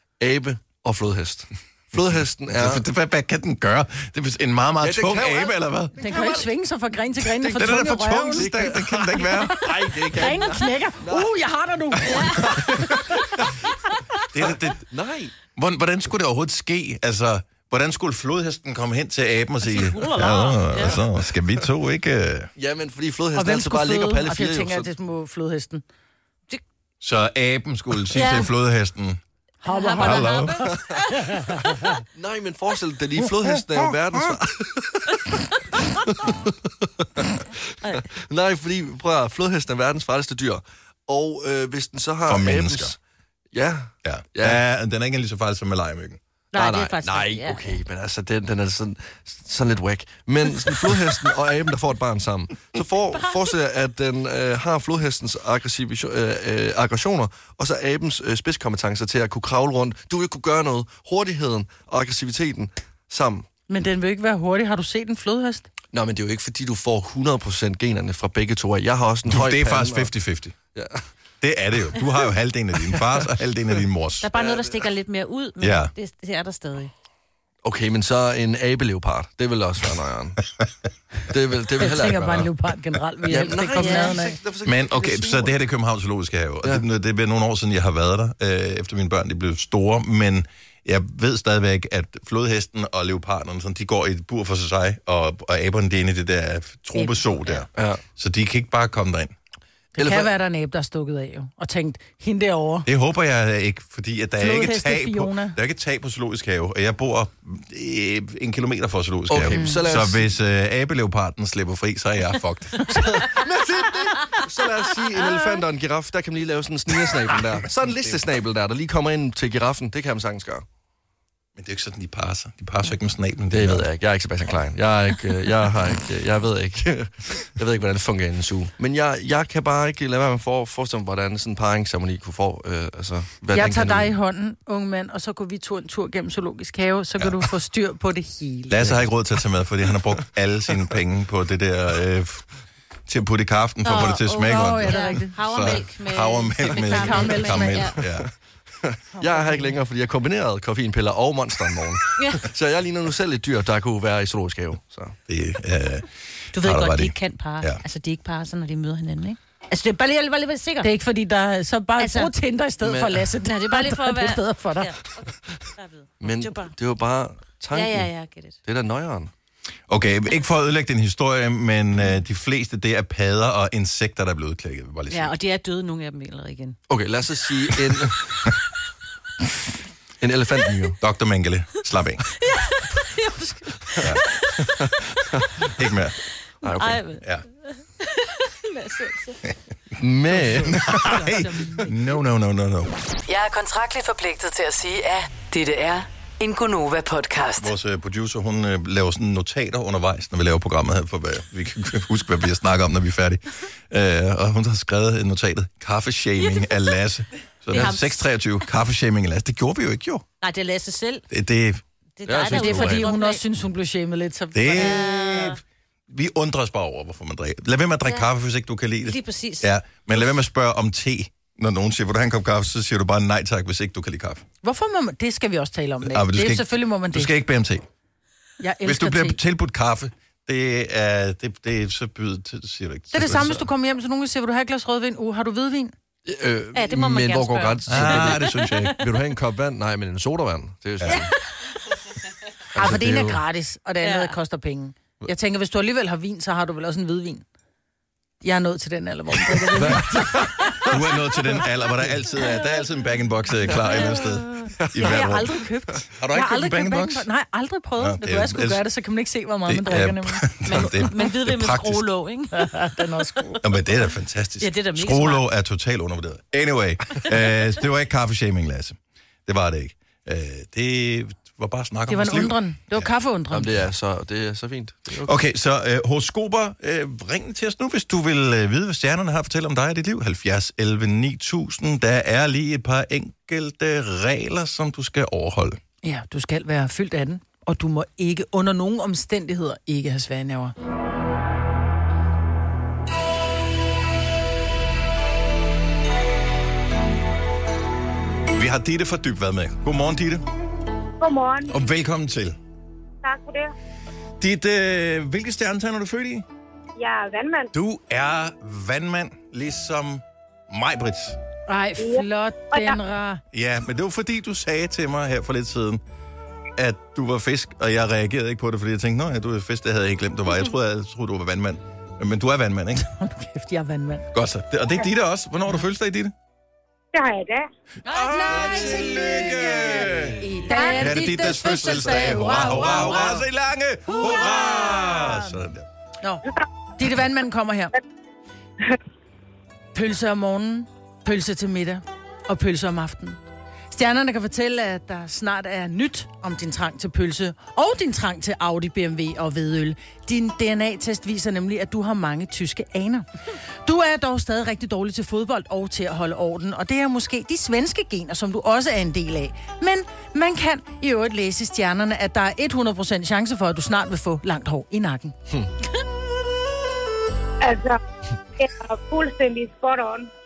abe og flodhest. Flodhesten er... Ja. Hvad, hvad kan den gøre? Det er en meget, meget Ja, det tung kan jo abe, alt. eller hvad? Den kan jo ikke svinge sig fra gren til gren, den er for Den er da tung for i tung, røven. så det, det kan den da ikke være. Nej, det kan Grenen knækker. Uh, jeg har dig nu. Det, er- det, Nej. Hvordan, hvordan skulle det overhovedet ske? Altså, hvordan skulle flodhesten komme hen til aben Altså, og sige, "Ulala." ja, Ja. så skal vi to ikke... øh?" Ja, men fordi Og flodhesten hvem altså bare skulle ligger føde? på alle Og fire, det jo, tænker jeg, så det må flodhesten. Så aben skulle sige Ja. til flodhesten, Hopper, hopper. hallo. Nej, men forestil dig lige, flodhesten er jo verdens... Nej, fordi, prøv at høre, flodhesten er verdens farligste dyr. Og øh, hvis den så har... For abens- mennesker. Ja. Ja. ja. den er ikke lige så farlig som med legemyggen. Nej, det er faktisk... nej, ja. okay, men altså, den, den er sådan, sådan lidt whack. Men sådan, flodhesten og aben, der får et barn sammen. Så for, forestil jer, at den øh, har flodhestens aggressive, øh, øh, aggressioner, og så abens øh, spidskompetencer til at kunne kravle rundt. Du vil ikke kunne gøre noget. Hurtigheden og aggressiviteten sammen. Men den vil ikke være hurtig. Har du set en flodhest? Nå, men det er jo ikke, fordi du får 100% generne fra begge to. af. Jeg har også en Du, høj det er pande, faktisk 50-50. Og, ja. Det er det jo. Du har jo halvdelen af din fars og halvdelen af din mors. Der er bare noget, der stikker lidt mere ud, men Ja. ja. det, det er der stadig. Okay, men så en abeleopard. Det vil også være nøjeren. det vil, det vil Jeg heller ikke være tænker bare en nøjeren. leopard generelt. Vi Ja, ja, ikke nej, komme ja, nærheden af. det er for- det er for- Men okay, det er så det her det er Københavns Zoologiske Have, og ja. det, det er nogle år siden, jeg har været der, øh, efter mine børn de blev store, men jeg ved stadigvæk, at flodhesten og leoparderne, sådan, de går i et bur for sig, og, og aberne, det er inde i det der tropeså der. Ja. Så de kan ikke bare komme derind. Det Elefant- kan være, der er en æb, der er stukket af, jo. Og tænkt, hende derovre. Det håber jeg ikke, fordi at der, er ikke Flodheste tag på, Fiona. der er ikke tag på Zoologisk Have, og jeg bor øh, en kilometer fra Zoologisk Okay, Have. Mm. så lad så os- hvis øh, abeleoparden slipper fri, så er jeg fucked. Så lad os Ah. sige, en elefant og en giraf, der kan man lige lave sådan en snigersnabel der. Sådan en listesnabel der, der lige kommer ind til giraffen, det kan man sagtens gøre. Men det er jo ikke sådan, de parer sig. De parer sig ikke med snablen. Det ved jeg ikke. Jeg er ikke Sebastian Klein. Jeg, er ikke, øh, jeg, har ikke, øh, jeg ved ikke, jeg ved ikke, hvordan det fungerer i en zoo. Men jeg, jeg kan bare ikke lade være med at for- forestille mig, hvordan sådan en paringsceremoni kunne få. Øh, altså, hvad Jeg den tager kan dig i ud. hånden, unge mand, og så går vi to en tur gennem zoologisk have, så kan du få styr på det hele. Lasse har ikke råd til at tage med, fordi han har brugt alle sine penge på det der... Øh, f- til at putte i kaften for at få det til at smage åh, godt. ja, det er rigtigt. Havremælk med... Havremælk med, med karamel. karamel. Ja. Ja. Jeg har ikke længere, fordi jeg kombinerede koffeinpiller og monster om morgenen. Ja. Så jeg ligner nu selv et dyr, der kunne være i zoologisk have. Så. Det, øh, Du ved Har du godt, ret de i. ikke kan parre. Ja. Ja. Altså, de ikke parre sig, når de møder hinanden, ikke? Altså, det er bare lige, jeg er bare lige, være sikker. Det er ikke fordi, der er så bare altså, Altså- brug Tinder i stedet Men- for Lasse. Nej, det er bare lige for at Det er være- bedre for dig. Ja, okay. Bare ved. Men Det var bare- det var bare Ja, tanken. ja, ja, get it. Det er da nøjeren. okay, ikke for at ødelægge din historie, men øh, de fleste, det er padder og insekter, der er blevet udklækket. vil jeg Bare lige sige. Ja, og de er døde, nogle af dem allerede igen. Okay, lad os så sige en... en elefantmyre. Dr. Mengele, slap af. ja. Ikke mere. Nej, Ej, okay. vel. Ja. Men... No, no, no, no, no. Jeg er kontraktligt forpligtet til at sige, at dette er en Gonova-podcast. Vores øh, producer, hun øh, laver sådan notater undervejs, når vi laver programmet her, for hvad, vi kan huske, hvad vi har snakket om, når vi er færdige. Øh, og hun har skrevet notatet, kaffeshaming af Lasse. Så det er er ham. 623, kaffeshaming af Lasse. Det gjorde vi jo ikke, jo. Nej, det er Lasse selv. Det, det, Det er Ja, jeg dig, synes, der Det er fordi, ude. hun også synes, hun blev shamed lidt. Så det vi undrer os bare over, hvorfor man drikker. Lad være med at drikke kaffe, hvis ikke du kan lide det. Lige præcis. Ja, men lad være med at spørge om te. Når nogen siger, hvordan kop kaffe, så siger du bare nej tak, hvis ikke du kan lide kaffe. Hvorfor må man... Det skal vi også tale om. Ah, Ja, men du det, skal ikke, ikke- selvfølgelig må man det. Du skal ikke bede om te. Jeg elsker Hvis du bliver... bliver tilbudt kaffe, det er, det, det, så byder, siger du ikke. Det er det samme, hvis du kommer hjem, så nogen siger, vil du have et glas rødvin? Uh, har du hvidvin? Øh, Ja, det må man men gerne hvor går spørge. grænsen? Ah, det synes jeg ikke. Vil du have en kop vand? Nej, men en sodavand. Det er jo sådan. Ja. Altså, ah, for det det ene er er jo- gratis, og det andet Ja. koster penge. Jeg tænker, hvis du alligevel har vin, så har du vel også en hvidvin. Jeg er nået til den alder, hvor man drikker hvidvin. Du er nået til den alder, hvor der altid er, der er altid en bag box øh, klar et eller andet sted. I Det har hvert jeg rum. aldrig købt. Har du jeg ikke har købt en aldrig bag købt box? bag- Nej, aldrig prøvet. Nå, det det kunne er- jeg skulle ellers- gøre det, så kan man ikke se, hvor meget man Det er- drikker nemlig. det, Men ved vi med praktisk. skruelåg, ikke? Den er også god. Nå, men det er da fantastisk. Ja, det er da mega Skruelåg er totalt undervurderet. Anyway, øh, det var ikke kaffeshaming, Lasse. Det var det ikke. Øh, det var bare snak om Det var vores en liv. undren. Det var kaffeundren. Jamen, det er så, det er så fint. Det er okay. Okay, så øh, horoskoper, øh, ring til os nu, hvis du vil øh, vide, hvad stjernerne har at fortælle om dig og dit liv. 70 11 9000. Der er lige et par enkelte regler, som du skal overholde. Ja, du skal være fyldt af den, og du må ikke under nogen omstændigheder ikke have svagenaver. Vi har Ditte fra Dyb været med. Godmorgen, Ditte, Godmorgen. og velkommen til. Tak for det. Dit, øh, hvilke stjernetegn er du født i? Jeg er vandmand. Du er vandmand, ligesom Majbrit. Ej, flot, den rar. Ja, men det var fordi, du sagde til mig her for lidt siden, at du var fisk, og jeg reagerede ikke på det, fordi jeg tænkte, nå ja, du er fisk, det havde jeg ikke glemt, du var. Jeg troede, jeg troede du var vandmand. Men du er vandmand, ikke? Hold nu kæft, jeg er vandmand. Godt så. Og det er Ditte også. Hvornår har du fødselsdag, Ditte? Det har jeg i dag. Åh, tillykke! I dag Ja, det er Dittes fødselsdag. Hurra, hurra, hurra, se lange! Hurra! Sådan der. Nå, Ditte vandmand kommer her. Pølse om morgenen, pølse til middag og pølse om aftenen. Stjernerne kan fortælle, at der snart er nyt om din trang til pølse og din trang til Audi, BMW og vedøl. Din DNA-test viser nemlig, at du har mange tyske aner. Du er dog stadig rigtig dårlig til fodbold og til at holde orden, og det er måske de svenske gener, som du også er en del af. Men man kan i øvrigt læse i stjernerne, at der er 100% chance for, at du snart vil få langt hår i nakken. Altså, det er fuldstændig spot on.